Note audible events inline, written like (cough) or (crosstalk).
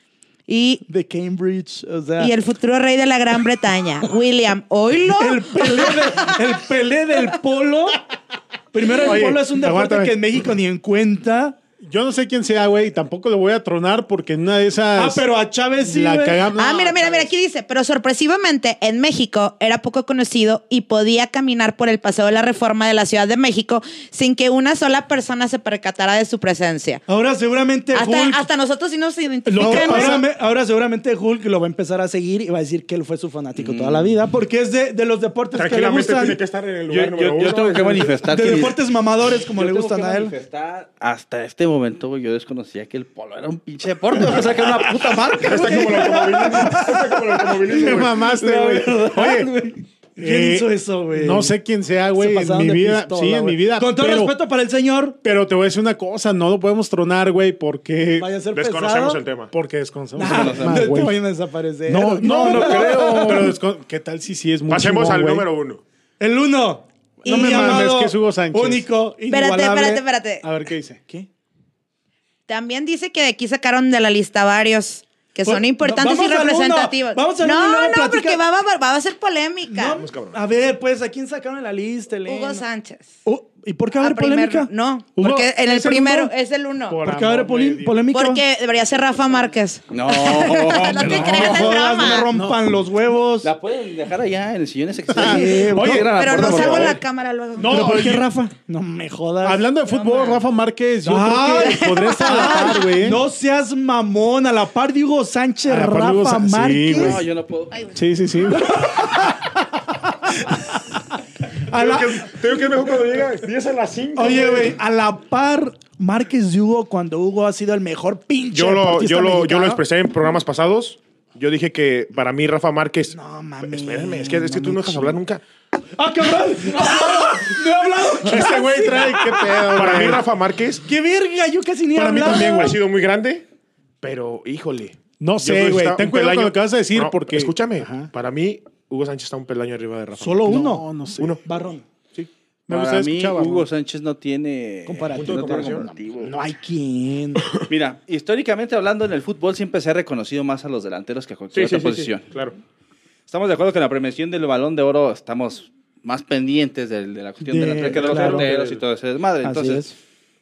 Y, De Cambridge, o sea. y el futuro rey de la Gran Bretaña, William Oilo. (laughs) El Pelé, de- el Pelé del polo. Primero, el Oye, polo es un deporte aguántame. que en México ni en cuenta. Yo no sé quién sea, güey, y tampoco lo voy a tronar porque en una de esas. Ah, (laughs) pero a Chávez sí. la güey. cagamos. Ah, No, mira, mira, mira, aquí dice, pero sorpresivamente en México era poco conocido y podía caminar por el Paseo de la Reforma de la Ciudad de México sin que una sola persona se percatara de su presencia. Ahora seguramente Hasta, Este Hulk. hasta nosotros sí nos Lo que identificamos. ahora, me- ahora seguramente Hulk lo va a empezar a seguir y va a decir que él fue su fanático toda Mm. la vida porque es de, de los deportes que le Tranquilamente gustan. tiene que estar en el Yo, lugar número yo- yo uno. tengo que manifestar. De que- deportes mamadores como Yo le tengo gustan que a él. manifestar, Hasta este momento, güey, yo desconocía que el polo era un pinche deporte. Yo pensaba que era una puta (laughs) marca. Está güey. como el automovilismo. Está como el automovilismo. Te güey. mamaste, este, güey. Oye. eh, ¿Quién hizo eso, güey? No sé quién sea, Se güey. En pasaron mi de vida. pistola, sí, en güey. mi vida. Con todo pero, respeto para el señor, Pero te voy a decir una cosa, no lo podemos tronar, güey, porque. vaya a ser Desconocemos pesado. el tema. Porque desconocemos. Ah, a los demás, no te güey. vayan a desaparecer. No, no, no creo. Pero descon- ¿qué tal si sí es muy Pasemos chingón, al güey? número uno. El uno. Y- No me llamado mames, que es Hugo Sánchez. Único, Espérate, inigualable. espérate, espérate. A ver qué dice. ¿Qué? También dice que de aquí sacaron de la lista varios que son Bueno, importantes y Pues, vamos al uno, representativos. vamos al uno y no, luego no, platica- porque va, va- va a ser polémica. No, a ver, pues, ¿a quién sacaron de la lista, Elena? Hugo Sánchez. Oh, ¿Y por qué va a haber A primer- polémica? No, Hubo- porque en el ¿es el primero uno? es el uno. Por ¿Por qué va a haber amor poli- de Dios. polémica? Porque debería ser Rafa Márquez. No, (laughs) No te pero- No creas el jodas, drama. me rompan los huevos. La pueden dejar allá en el sillón ese que está Sí, ahí. Oye, Cierra la Pero puerta, no por salgo en favor. la cámara luego. No, ¿Pero por qué, oye, Rafa? No me jodas. Hablando de fútbol, Rafa Márquez, yo creo Ay. que podría estar a la par, güey. No seas mamón. A la par de Hugo Sánchez, A la par de Rafa Hugo Sa- sí, Márquez. güey. No, yo no puedo. Sí, sí, sí. a Tengo la- que, tengo que es mejor cuando llega 10 a las 5. (laughs) oye, güey, a la par Márquez de Hugo cuando Hugo ha sido el mejor pinche. Yo lo, deportista yo, lo, yo mexicano. lo expresé en programas pasados. Yo dije que para mí Rafa Márquez. No, mames. Espérame, es que, es que No tú me no dejas hablar nunca. ¡Ah, cabrón! ¡No he hablado! ¡No he hablado! (laughs) Este güey trae, qué pedo, Para mí güey. Rafa Márquez. ¡Qué verga! Yo casi ni he Para mí hablado. también, güey. Ha sido muy grande. Pero, híjole. No Yo sé, creo que güey. está Ten un cuidado con peldaño- lo que vas a decir, porque- Escúchame. Ajá. Para mí, Hugo Sánchez está un peldaño arriba de Rafa. Solo No, uno. no sé. Uno. Barrón. Me Para gustaría mí, escuchar, vamos. Hugo Sánchez no tiene. Comparativo. no tiene Comparativo. comparativo. No hay quien. Mira, históricamente hablando, en el fútbol siempre se ha reconocido más a los delanteros que a Sí, cualquier sí, otra sí, sí, posición. Claro. Estamos de acuerdo que en la premiación del balón de oro estamos más pendientes del- de, la cuestión De- delantera que de los claro. delanteros y todo ese desmadre. Así Entonces, es.